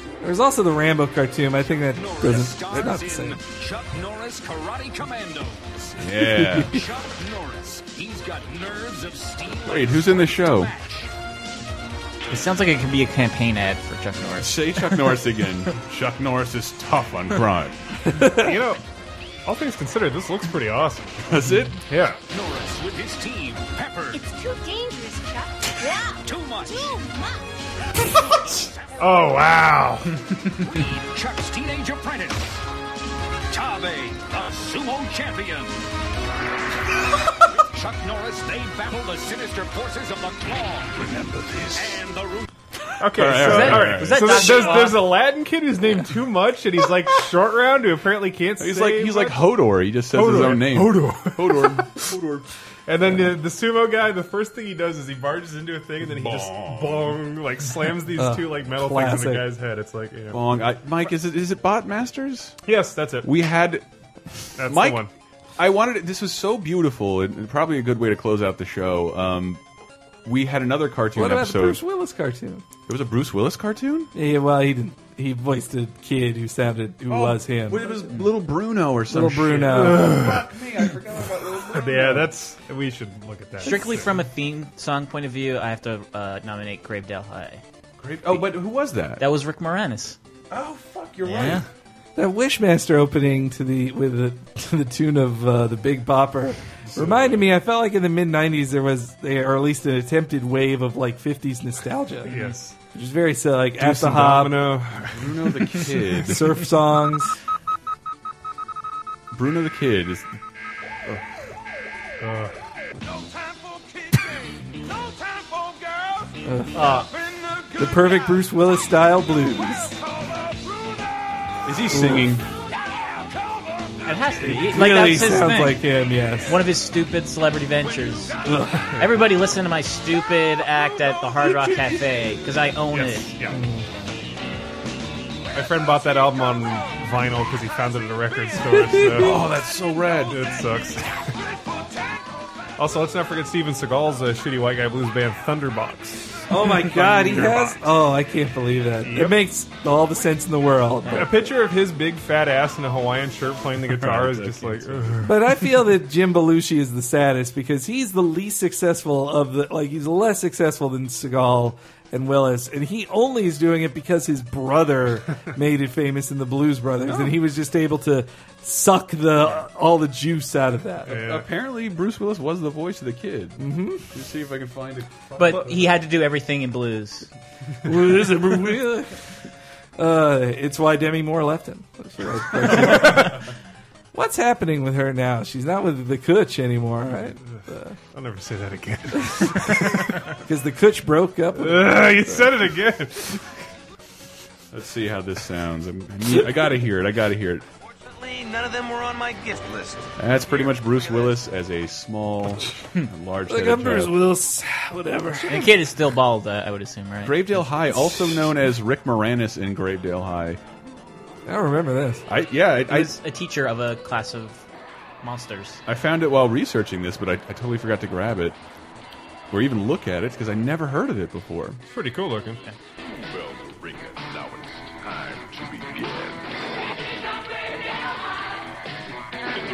There's also the Rambo cartoon. I think that doesn't. That's not the same. Chuck Norris Karate Commandos. Yeah. Chuck Norris. He's got nerves of steel. Wait, who's in the show? It sounds like it could be a campaign ad for Chuck Norris. Say Chuck Norris again. Chuck Norris is tough on crime. you know, all things considered, this looks pretty awesome. That's it? Yeah. Norris with his team, Pepper. It's too dangerous, Chuck. Yeah. Too much. Too much. Oh wow. Chuck's teenage apprentice. Tabe, the sumo champion. With Chuck Norris, they battle the sinister forces of the Claw. Remember this. And the root. Okay, All right, so, all right, all all right. right. Was that so Don there's, Cheadle? there's Aladdin kid who's named too much, and he's like short round who apparently can't. He's say like he's like much. Hodor. He just says his Hodor. own name. Hodor. Hodor. And then the, the sumo guy, the first thing he does is he barges into a thing, and then he just bong like slams these Uh, two like metal things in classic. the guy's head. It's like yeah. Bong. I, Mike, is it is it Bot Masters? Yes, that's it. We had That's Mike. the one. I wanted it- this was so beautiful and and probably a good way to close out the show. Um, we had another cartoon What about the episode. Bruce Willis cartoon? It was a Bruce Willis cartoon. Yeah, well, he didn't. He voiced a kid who sounded who Oh, was him. well, it was Little Bruno or some Little shit. Bruno. Yeah, that's we should look at that. Strictly from a theme song point of view, I have to uh, nominate Gravedale High. oh, but who was that? That was Rick Moranis. Oh fuck, you're Yeah. right. that Wishmaster opening to the with the to the tune of uh, the Big Bopper reminded me. I felt like in the mid '90s there was, or at least an attempted wave of like '50s nostalgia. Yes. which is very so like Do at the some hop, domino. Bruno the Kid. surf songs. Bruno the Kid is. Uh, Uh, the perfect Bruce Willis style blues. Is he singing? It has to be. It like really that's his sounds thing. like him, yes. One of his stupid celebrity ventures. Everybody listen to my stupid act at the Hard Rock Cafe because I own it. my friend bought that album on vinyl because he found it at a record store. So. Oh, that's so rad. It sucks. also, let's not forget Steven Seagal's uh, shitty white guy blues band Thunderbox. Oh my god, he Thunderbox. has. Oh, I can't believe that. It makes all the sense in the world. A But, picture of his big fat ass in a Hawaiian shirt playing the guitar is just like. ugh. but I feel that Jim Belushi is the saddest because he's the least successful of the. Like, he's less successful than Seagal and Willis, and he only is doing it because his brother made it famous in the Blues Brothers, and he was just able to suck the all the juice out of that. Apparently, Bruce Willis was the voice of the kid. Mm-hmm. Let's see if I can find it. But he had to do everything in blues. uh, it's why Demi Moore left him. What's happening with her now? She's not with the Kutch anymore, right? I'll never say that again. Because the Kutch broke up. with her. Ugh, you said it again. Let's see how this sounds. I'm, I, need- I gotta hear it. I gotta hear it. none of them were on my gift list. That's pretty much Bruce Willis as a small, large. Look up Bruce Willis, whatever. The kid is still bald, uh, I would assume, right? Gravedale High, also known as Rick Moranis in Gravedale High. I don't remember this. I yeah, I, He I, was a teacher of a class of monsters. I found it while researching this, but I, I totally forgot to grab it or even look at it because I never heard of it before. It's pretty cool looking. Well, Marinka, now it's time to begin.